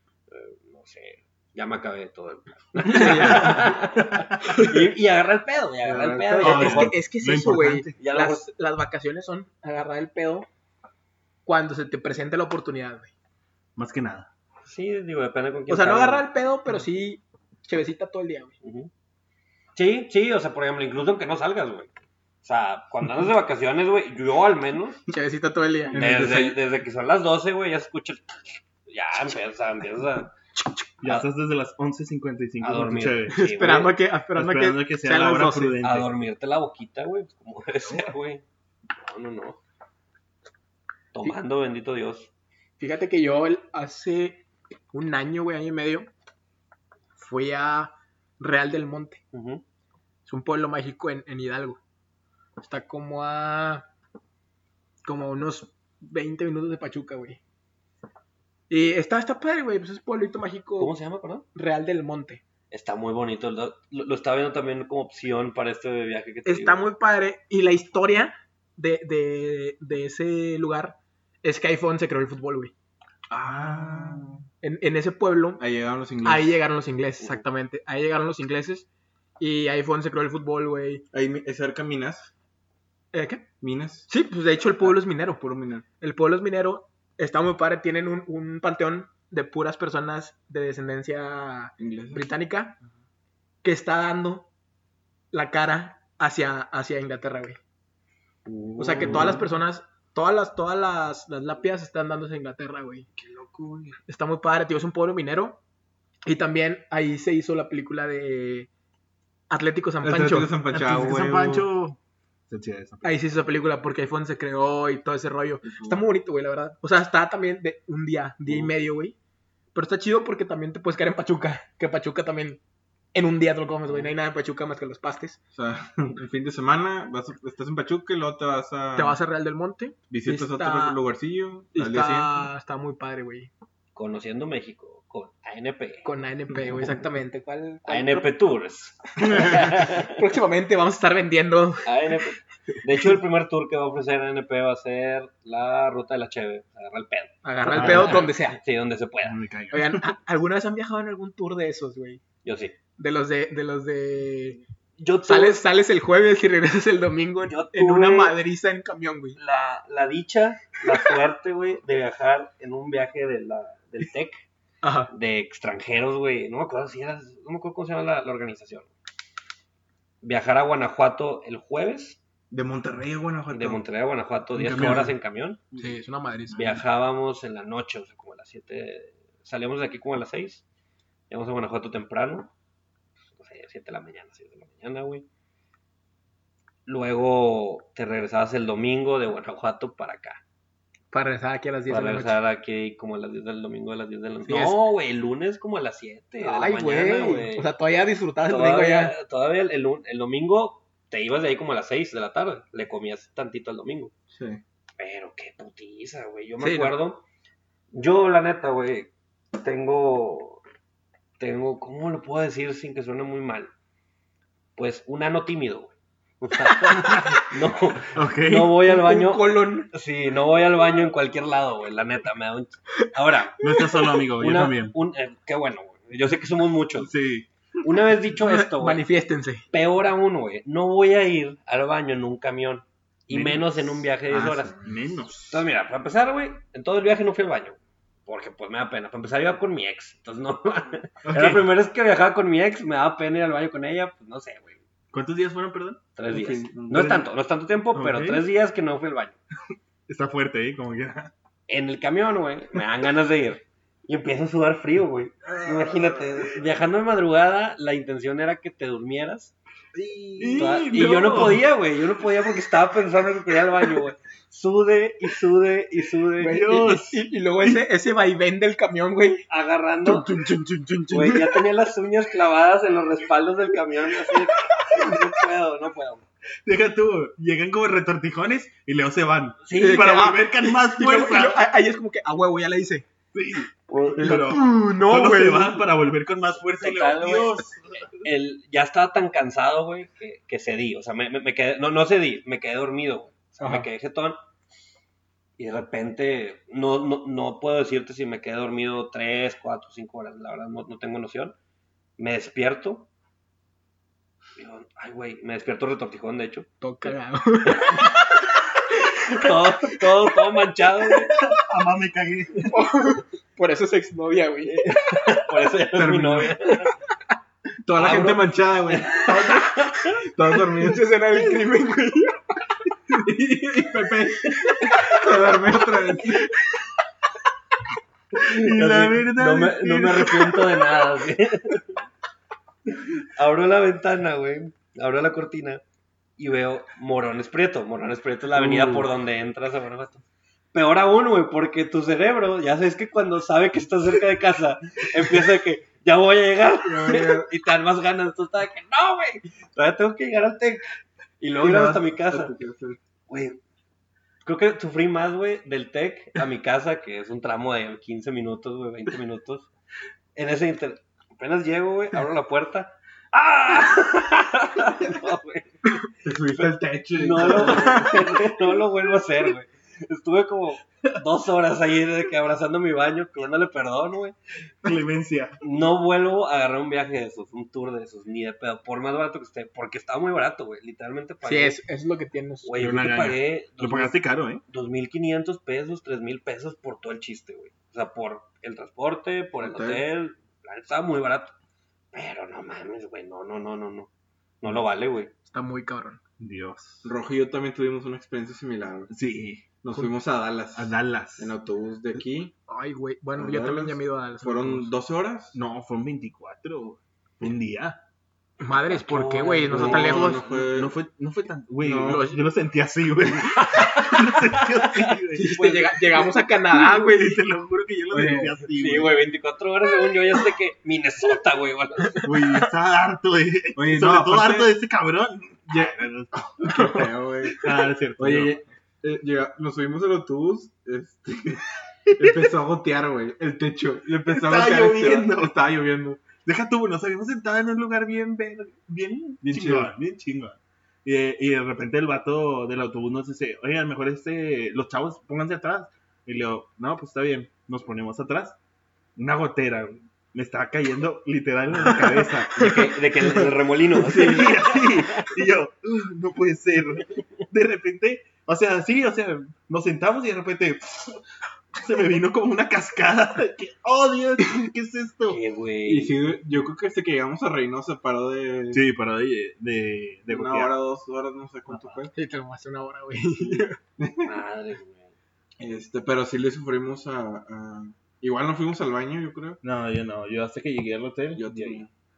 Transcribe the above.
eh, no sé. Ya me acabé de todo el y, y agarra el pedo, y agarra el pedo. y a lo No, es, mejor- que, es que es Lo eso, güey. importante. Ya lo Las, las vacaciones son agarrar el pedo cuando se te presente la oportunidad, güey. más que nada. Sí, digo, depende con quién O sea, no salga. agarrar el pedo, pero sí chevecita todo el día, güey. Ujú. Sí, sí, o sea, por ejemplo, incluso aunque no salgas, güey. sea, cuando andas de vacaciones, güey, yo al menos, Chavecita todo el día. En el desde, desay- desde que son las 12, güey, ya se escucha. el Ya empieza, empieza Ya A- Ah. estás desde las 11.55. a dormir. chévere. Sí, güey, Esperando, a que, esperando, a Esperando que sea sean la las hora 12. prudente. a dormirte la boquita, güey, pues, como debe ser, güey. No, no, no. Tomando, bendito Dios. Fíjate que yo el- hace un año, güey, año y medio, fui a Real del Monte. Ujú. Es un pueblo mágico en, en Hidalgo. Está como a. como a unos 20 minutos de Pachuca, güey. Y está, está padre, güey. Pues es pueblito mágico ¿Cómo se llama, perdón? Real del Monte. Está muy bonito. Lo, lo- lo estaba viendo también como opción para este viaje que te Está digo. muy padre. Y la historia de, de- de ese lugar es que ahí fue donde se creó el fútbol, güey. Ah. En, en ese pueblo, Ahí llegaron los ingleses. ahí Ahí, llegaron los ingleses, exactamente. Ahí llegaron los ingleses. Y ahí fue donde se creó el fútbol, güey. mi- es cerca Minas. ¿Eh, ¿Qué? Minas. Sí, pues de hecho el Ah. pueblo es minero. Puro Minas. El pueblo es minero. Está muy padre. Tienen un, un panteón de puras personas de descendencia Ingleses. británica que está dando la cara hacia, hacia Inglaterra, güey. Uh. O sea que todas las personas, todas las, todas las, las lápidas están dándose a Inglaterra, güey. Qué loco, güey. Está muy padre, tío, es un pueblo minero. Y también ahí se hizo la película de Atlético San Pancho. Atlético San Pancho, Francisco güey. San Pancho. Felicidades, San Pancho. Ahí se hizo esa película porque ahí fue donde se creó y todo ese rollo. Está muy bonito, güey, la verdad. O sea, está también de un día, día y medio, güey. Pero está chido porque también te puedes quedar en Pachuca. Que Pachuca también en un día te lo comes, güey. No hay nada en Pachuca más que los pastes. O sea, el fin de semana vas a- estás en Pachuca y luego te vas a. Te vas a Real del Monte. Visitas está- otro lugarcillo. Y Ah. al día está, está muy padre, güey. Conociendo México con ANP. Con ANP, güey, exactamente. ¿Cuál, cuál ANP Tours. Próximamente vamos a estar vendiendo. ANP. De hecho, el primer tour que va a ofrecer ANP va a ser la ruta de la Cheve. Agarra el pedo. Agarra el Ah, pedo ya. donde sea. Sí, donde se pueda. No me caigas. Oigan, ¿a- ¿alguna vez han viajado en algún tour de esos, güey? Yo sí. De los de, de los de. Yo tuve Sales, sales el jueves y regresas el domingo en, Yo en una tuve- madriza en camión, güey. la, la dicha, la suerte, güey, de viajar en un viaje de la, del TEC Ajá. de extranjeros, güey. No me acuerdo si era, no me acuerdo cómo se llama la, la organización. Viajar a Guanajuato el jueves, De Monterrey a Guanajuato. de Monterrey a Guanajuato, En 10 camión. horas en camión. Sí, es una madriza. Viajábamos en la noche, o sea, como a las 7. Salíamos de aquí como a las 6. Llegamos a Guanajuato temprano. pues, O sea, 7 de la mañana, 6 de la mañana, güey. Luego te regresabas el domingo de Guanajuato para acá. Para regresar aquí a las 10 Para de la noche. regresar aquí como a las 10 del domingo, a las 10 de la Sí, noche. es- No, güey, el lunes como a las 7 de la Ay, mañana, güey. güey. O sea, todavía disfrutabas el domingo todavía, ya. todavía el, el lun- el domingo te ibas de ahí como a las 6 de la tarde. Le comías tantito al domingo. Sí. Pero qué putiza, güey. Yo me Sí, ¿no? acuerdo. Yo, la neta, güey, tengo. Tengo. ¿Cómo lo puedo decir sin que suene muy mal? Pues un ano tímido, güey. O sea, no, Ok. no voy al baño. Un colon. Sí, no voy al baño en cualquier lado, güey, la neta, me da un... ch- Ahora, No estás solo, amigo. Yo una- también. un- eh, qué bueno, güey, yo sé que somos muchos. Sí. Una vez dicho esto, güey, Manifiéstense. peor aún, güey, no voy a ir al baño en un camión, y Menos. menos en un viaje de 10 Ah, horas. sí. Menos. Entonces, mira, para empezar, güey, en todo el viaje no fui al baño, porque pues me da pena. Para empezar, iba con mi ex, entonces no... Era la Ok. primera vez que viajaba con mi ex, me daba pena ir al baño con ella, pues no sé, güey, ¿Cuántos días fueron, perdón? tres Ok, días. No bueno. es tanto, no es tanto tiempo, pero Ok. tres días que no fui al baño. Está fuerte, ¿eh? Como quiera. en el camión, güey, me dan ganas de ir. Y empiezo a sudar frío, güey. Imagínate, viajando de madrugada, la intención era que te durmieras. Y- Toda- Sí, Y yo no no. podía, güey. Yo no podía porque estaba pensando que quería ir al baño, güey. Sude y sude y sude. Güey, Dios. Y, y- y luego ese, ese vaivén del camión, güey. Agarrando. Güey, ya tenía las uñas clavadas en los respaldos del camión. Así de que, no puedo, no puedo. Deja tú. Llegan como retortijones y luego se van. Sí, Y para que- volver con más Y Pues luego- y luego- fuerza. a- ahí es como que, ah, huevo, ya le hice. Sí. güey, Pero Uh, solo no, güey. se van para volver con más fuerza. Y luego, Total, güey. Dios. el- ya estaba tan cansado, güey, que, que cedí. O sea, me, me- me quedé, no, no cedí, me quedé dormido, güey. O sea, Ajá. me quedé jetón. Y de repente, no, no, no puedo decirte si me quedé dormido 3, 4, 5 horas, la verdad no, no tengo noción. Me despierto. Digo, ay, güey, me despierto retortijón, de hecho. Todo cagado. Todo, todo, todo manchado, güey. Mamá, me cagué. Por eso es exnovia, Eh. güey. Por eso ya no es mi Terminó. novia. Toda la Ah, gente bro. manchada, güey. Todos dormidos. Esa escena del crimen, güey. y Pepe se duerme otra vez. la Así, verdad no, me, es no que- me arrepiento de nada. así. Abro la ventana, güey. Abro la cortina y veo Morones Prieto. Morones Prieto es la avenida Uh. por donde entras a Guanajuato. Peor aún, güey, porque tu cerebro, ya sabes que cuando sabe que estás cerca de casa, empieza de que ya voy a llegar Ya voy a llegar. y te dan más ganas. Tú estás de que no, güey, todavía tengo que llegar al TEC y luego ir nada, hasta mi casa. Güey, creo que sufrí más, güey, del TEC a mi casa, que es un tramo de 15 minutos, güey, 20 minutos. En ese inter... Apenas llego, güey, abro la puerta. ¡Ah! No, güey. Te subiste al techo. y- No lo, no lo vuelvo a hacer, güey. Estuve como dos horas ahí de que abrazando mi baño, clonándole perdón, güey. Clemencia. No vuelvo a agarrar un viaje de esos, un tour de esos, ni de pedo, por más barato que esté, porque estaba muy barato, güey. Literalmente Sí, pagué. es, es lo que tienes. Güey, Era yo una creo que gana. pagué Lo dos mil- pagaste caro, ¿eh? 2.500 pesos, 3.000 pesos por todo el chiste, güey. O sea, por el transporte, por el Hotel. hotel. la neta, Estaba muy barato. Pero no mames, güey. No, no, no, no, no. No lo vale, güey. Está muy cabrón. Dios. Rojo y yo también tuvimos una experiencia similar. güey. Sí. Nos fuimos a Dallas. A Dallas. En autobús de aquí. Ay, güey. Bueno, A yo también Dallas. ya me he ido a Dallas. Fueron 12 horas. No, fueron 24. Un día. Madres, ¿por qué, No, güey? No está tan no, lejos. no fue- No fue, no fue tan. Güey, No. yo- yo lo sentí así, güey. Yo lo sentí así, güey. Güey, pues, llega- llegamos a Ah, Canadá, güey. Te lo juro que yo lo Oye, sentí así, Sí, güey. güey. 24 horas, según yo, ya sé que Minnesota, güey. bueno, Güey, yo estaba harto, güey. Oye, Sobre no, todo aparte- harto de ese cabrón. Ya- Ah, no, no, Qué feo, güey. ah, no es cierto. Oye, no. eh, llega- nos subimos al autobús, este, empezó a gotear, güey, el techo. Y empezó a Estaba gotear. este, lloviendo. Estaba lloviendo. Deja tú, nos habíamos sentado en un lugar bien, ver- bien, Bien chingón, chido. bien chingón. Y, de- y de repente el vato del autobús nos dice, oigan, mejor este, los chavos pónganse atrás. Y le digo, no, pues está bien, nos ponemos atrás. Una gotera, güey. me estaba cayendo literal en la cabeza. de que, de que el, el remolino. Sí, así. Y yo, "Ugh, no puede ser. De repente, o sea, sí, o sea, nos sentamos y de repente se me vino como una cascada. Que, oh, Dios, ¿qué es esto? Que, Y güey. sí, yo creo que hasta que llegamos a Reynosa paró de, Sí, para de, de, de una gotear. hora, dos horas, no sé cuánto fue. Sí, te lo hace una hora, güey. Madre, güey. Este, pero sí le sufrimos a, a- Igual no fuimos al baño, yo creo. No, yo no. Yo hasta que llegué al hotel. Yo de ahí.